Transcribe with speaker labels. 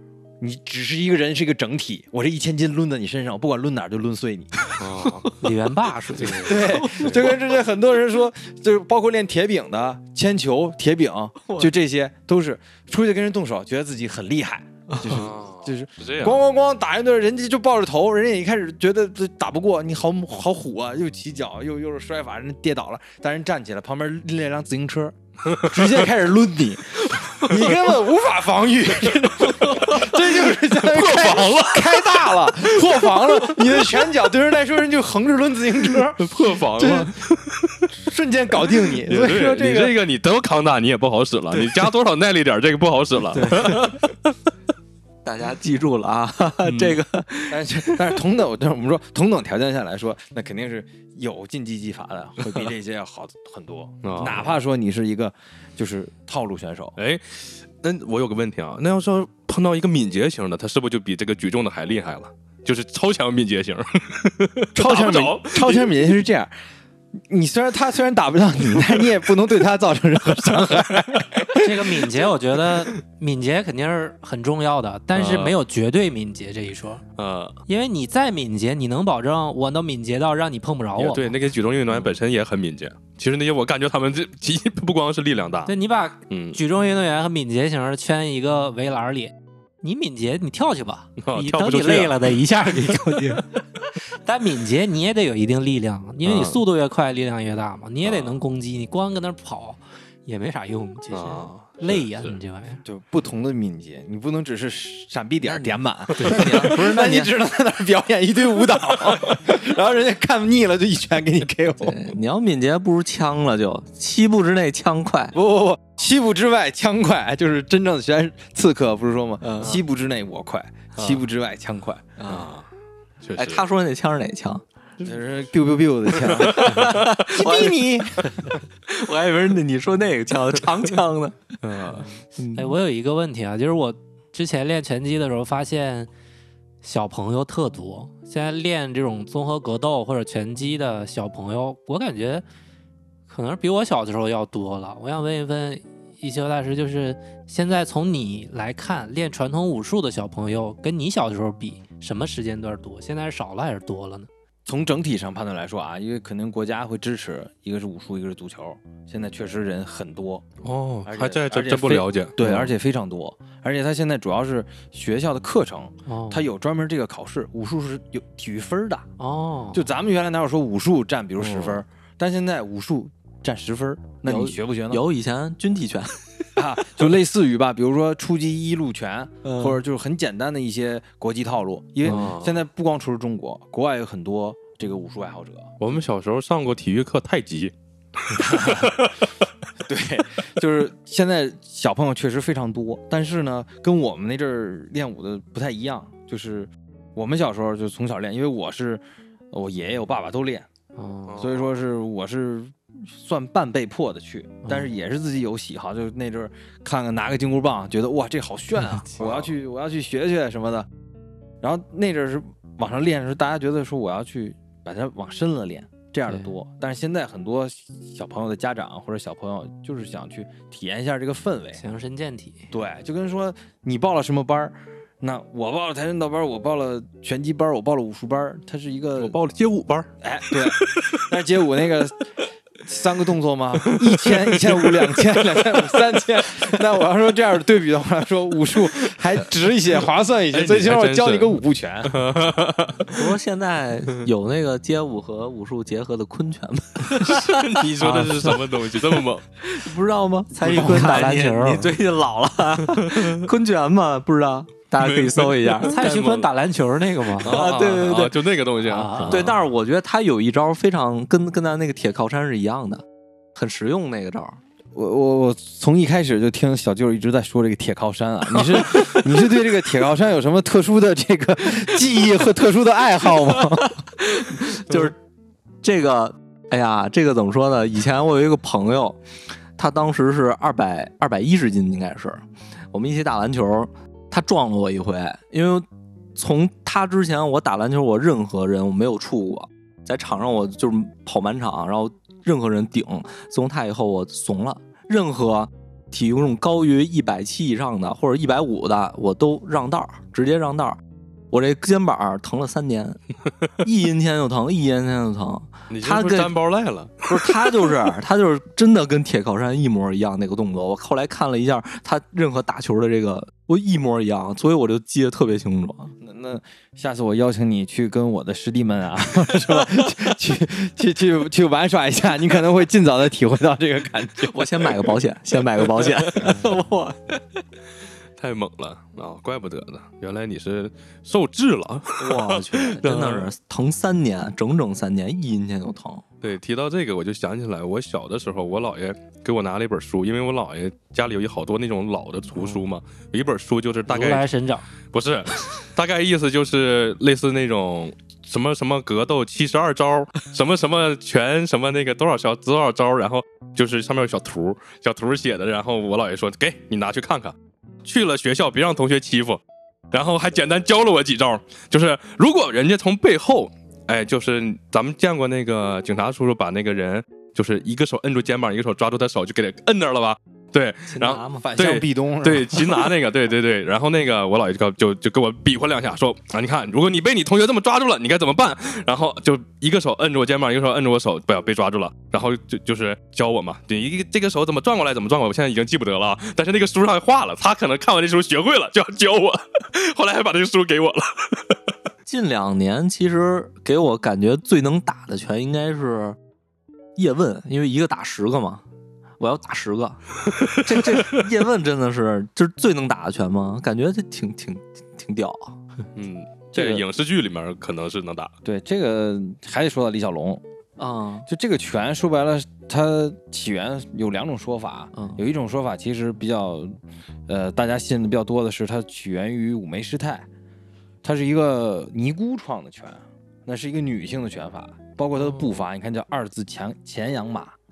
Speaker 1: 你只是一个人，是一个整体。我这一千斤抡在你身上，我不管抡哪儿就抡碎你。
Speaker 2: 李元霸说这个，
Speaker 1: 对，就跟之前很多人说，就是包括练铁饼的、铅球、铁饼，就这些都是出去跟人动手，觉得自己很厉害，就是就是
Speaker 3: 是这样。
Speaker 1: 咣咣咣打一顿，人家就抱着头，人家一开始觉得这打不过，你好好虎啊，又起脚，又又是摔法，人家跌倒了，但人站起来，旁边拎了一辆自行车， 直接开始抡 你，你根本无法防御， 这就是相当于开
Speaker 3: 防了，
Speaker 1: 开大了，破防了，你的拳脚对人来说，人就横着抡自行车，
Speaker 3: 破防
Speaker 1: 这
Speaker 3: 了，
Speaker 1: 瞬间搞定你，
Speaker 3: 也
Speaker 1: 所以
Speaker 3: 对
Speaker 1: 说
Speaker 3: 你
Speaker 1: 个
Speaker 3: 这个你都扛打你也不好使了，你加多少耐力点儿这个不好 使了。
Speaker 4: 大家记住了啊， 这个
Speaker 1: 但是但是同等，但是我们说同等条件下来说，那肯定是有竞技技法的，会比这些要好很 多。
Speaker 3: 啊
Speaker 1: 哪怕说你是一个就是套路选手，
Speaker 3: 哎，那我有个问题啊，那要说碰到一个敏捷型的，他是不是就比这个举重的还厉害了？就是超强敏捷型，
Speaker 1: 超前敏
Speaker 3: 打不着
Speaker 1: 超前敏捷是这样。你虽然他虽然打不到你，但是你也不能对他造成任何伤害。
Speaker 2: 这个敏捷，我觉得敏捷肯定是很重要的，但是没有绝对敏捷这一说，
Speaker 3: 呃，
Speaker 2: 因为你再敏捷，你能保证我能敏捷到让你碰不着我
Speaker 3: 也
Speaker 2: 吗？
Speaker 3: 对，那个举重运动员本身也很敏捷。其实那些我感觉他们这 其不光是力量大，
Speaker 2: 对你把
Speaker 3: 嗯，
Speaker 2: 举重运动员和敏捷型的圈一个围栏里，你敏捷你跳去吧，
Speaker 3: 啊
Speaker 2: 你
Speaker 3: 跳不
Speaker 2: 等
Speaker 3: 出
Speaker 2: 你
Speaker 3: 去啊
Speaker 2: 累了的一下给你搞 定。但敏捷你也得有一定力量，啊因为你
Speaker 3: 嗯
Speaker 2: 速度越快，力量越大嘛，你也得
Speaker 3: 嗯
Speaker 2: 能攻击，你光搁那儿跑也没啥用，
Speaker 4: 嗯
Speaker 2: 其实
Speaker 4: 哦
Speaker 3: 啊
Speaker 2: 累呀，
Speaker 3: 是
Speaker 2: 你这玩意儿。
Speaker 1: 就不同的敏捷，你不能只是闪避点点满，
Speaker 4: 不是
Speaker 1: 那
Speaker 4: 你
Speaker 1: 你只能在那儿表演一堆舞蹈， 然后人家看腻了就一拳给你 KO。
Speaker 4: 对你要敏捷不如枪了就，七步之内枪快。
Speaker 1: 不不不，七步之外枪快，就是真正的玄刺客，不是说吗？
Speaker 4: 嗯
Speaker 1: 七步之内我快，七步之外枪快，
Speaker 4: 啊，
Speaker 3: 确实，
Speaker 4: 哎，他说那枪是哪枪？
Speaker 1: 就是 biu biu biu 的枪。
Speaker 4: 我逼你！我还以为那你说 那个枪长枪呢。
Speaker 2: 哎，我有一个问题啊，就是我之前练拳击的时候发现小朋友特多，现在练这种综合格斗或者拳击的小朋友，我感觉可能是比我小的时候要多了。我想问一问一休大师，就是现在从你来看，练传统武术的小朋友跟你小的时候比，什么时间段多？现在是少了还是多了呢？
Speaker 1: 从整体上判断来说啊，因为肯定国家会支持，一个是武术，一个是足球，现在确实人很多，
Speaker 3: 哦
Speaker 1: 而，且
Speaker 3: 还这
Speaker 1: 而
Speaker 3: 真
Speaker 1: 且
Speaker 3: 真不
Speaker 1: 非
Speaker 3: 了解，
Speaker 1: 对，
Speaker 3: 嗯
Speaker 1: 而且非常多，而且他现在主要是学校的课程，
Speaker 2: 哦，
Speaker 1: 他有专门这个考试，武术是有体育分儿的，
Speaker 2: 哦，
Speaker 1: 就咱们原来哪有说武术占比如十分儿，但现在武术占十分儿，那你学不学呢？
Speaker 4: 有以前军体拳，
Speaker 1: 啊， 就类似于吧，比如说初级一路拳，
Speaker 2: 呃
Speaker 4: 嗯
Speaker 1: 或者就是很简单的一些国际套路，因为现在不光出中国，国外有很多这个武术爱好者。
Speaker 3: 我们小时候上过体育课太极，
Speaker 1: 对，就是现在小朋友确实非常多，但是呢，跟我们那阵儿练武的不太一样，就是我们小时候就从小练，因为我是我爷爷我爸爸都练，
Speaker 2: 哦
Speaker 1: 所以说是我是算半被迫的去，但是也是自己有喜好，就是那阵儿看看拿个金箍棒，觉得哇这好炫啊，我要去我要去学学什么的。然后那阵儿是网上练的时候，大家觉得说我要去把它往深了练，这样的
Speaker 2: 对
Speaker 1: 多。但是现在很多小朋友的家长或者小朋友就是想去体验一下这个氛围，
Speaker 2: 强身健体，
Speaker 1: 对，就跟说你报了什么班儿。那我报了跆拳道班儿，我报了拳击班儿，我报了武术班儿，它是一个
Speaker 3: 我报了街舞班儿，
Speaker 1: 哎， 对，但是街舞那个三个动作 吗？一千、一千五、两千、两千五、三千。那我要说这样对比的话，说武术还值一些，划算一
Speaker 3: 哎
Speaker 1: 些。
Speaker 3: 你
Speaker 1: 最起码
Speaker 3: 还
Speaker 1: 我
Speaker 3: 真
Speaker 1: 教你
Speaker 3: 是
Speaker 1: 个五 步拳，
Speaker 4: 不过现在有那个街舞和武术结合的昆拳吗？
Speaker 3: 你说的是什么东西？这么猛？
Speaker 4: 不知道吗？蔡徐
Speaker 2: 坤
Speaker 4: 坤打
Speaker 2: 打篮
Speaker 4: 篮
Speaker 2: 球
Speaker 4: 球，你最近老了啊， 昆拳嘛，不知道，大家可以搜一 下。
Speaker 2: 蔡徐坤打篮球那个吗？
Speaker 4: 啊对对对
Speaker 3: 啊就那个东西啊，
Speaker 2: 啊
Speaker 4: 对，但是我觉得他有一招非常跟跟咱那个铁靠山是一样的，很实用那个招。
Speaker 1: 我我我从一开始就听小舅一直在说这个铁靠山啊，你是你是对这个铁靠山有什么特殊的这个记忆和特殊的爱好吗？
Speaker 4: 就是这个，哎呀，这个怎么说呢？以前我有一个朋友，他当时是二百二百一十斤，应该是我们一起打篮球，他撞了我一回，因为从他之前我打篮球，我任何人我没有处过，在场上我就是跑满场，然后任何人顶，自从他以后我怂了，任何体重高于一百七以上的或者一百五的，我都让道儿，直接让道儿。我这肩膀儿疼了三年，一阴天就疼，一阴天就疼。
Speaker 3: 你这
Speaker 4: 他
Speaker 3: 不是
Speaker 4: 跟
Speaker 3: 粘包赖了，
Speaker 4: 不是他就是他就是真的跟铁靠山一模一样那个动作。我后来看了一下他任何打球的这个，我一模一样，所以我就记得特别清楚。
Speaker 1: 那那下次我邀请你去跟我的师弟们啊， 是吧？去去去去去玩耍一下，你可能会尽早的体会到这个感觉。
Speaker 4: 我先买个保险，先买个保险。我
Speaker 3: 太猛了啊、怪不得呢，原来你是受制了。
Speaker 4: 我去，真的是疼三年，整整三年，一阴天就疼。
Speaker 3: 对，提到这个，我就想起来，我小的时候，我姥爷给我拿了一本书，因为我姥爷家里有一好多那种老的图书嘛，有一本书就是大
Speaker 2: 嗯如
Speaker 3: 概
Speaker 2: 来神掌，
Speaker 3: 不是，大概意思就是类似那种什么什么格斗七十二招，什么什么拳，什么那个多少小多少招，然后就是上面有小图，小图写的，然后我姥爷说给你拿去看看，去了学校别让同学欺负，然后还简单教了我几招，就是如果人家从背后，哎，就是咱们见过那个警察叔叔把那个人。就是一个手摁住肩膀，一个手抓住他手，就给他摁那儿了吧？对，然后
Speaker 4: 后
Speaker 1: 反
Speaker 3: 对
Speaker 1: 向壁咚，
Speaker 3: 对，擒拿那个，对对对。然后那个我姥爷就告就就跟我比划两下，说啊，你看，如果你被你同学这么抓住了，你该怎么办？然后就一个手摁住我肩膀，一个手摁住我手，不要被抓住了。然后就就是教我嘛，对，一个这个手怎么转过来，怎么转过来，我现在已经记不得了啊。但是那个书上画了，他可能看完这书学会了，就要教我。后来还把这个书给我了。
Speaker 4: 近两年其实给我感觉最能打的拳应该是叶问，因为一个打十个嘛，我要打十个。这 这叶问真的是就是最能打的拳吗？感觉这挺挺挺屌啊。
Speaker 3: 嗯，这个影视剧里面可能是能打，
Speaker 1: 对，这个还得说到李小龙，
Speaker 4: 嗯
Speaker 1: 就这个拳，说白了，它起源有两种说法，
Speaker 4: 嗯
Speaker 1: 有一种说法其实比较，呃，大家信的比较多的是它起源于五梅师太，它是一个尼姑创的拳，那是一个女性的拳法，包括它的步伐，你看叫二字前前仰马，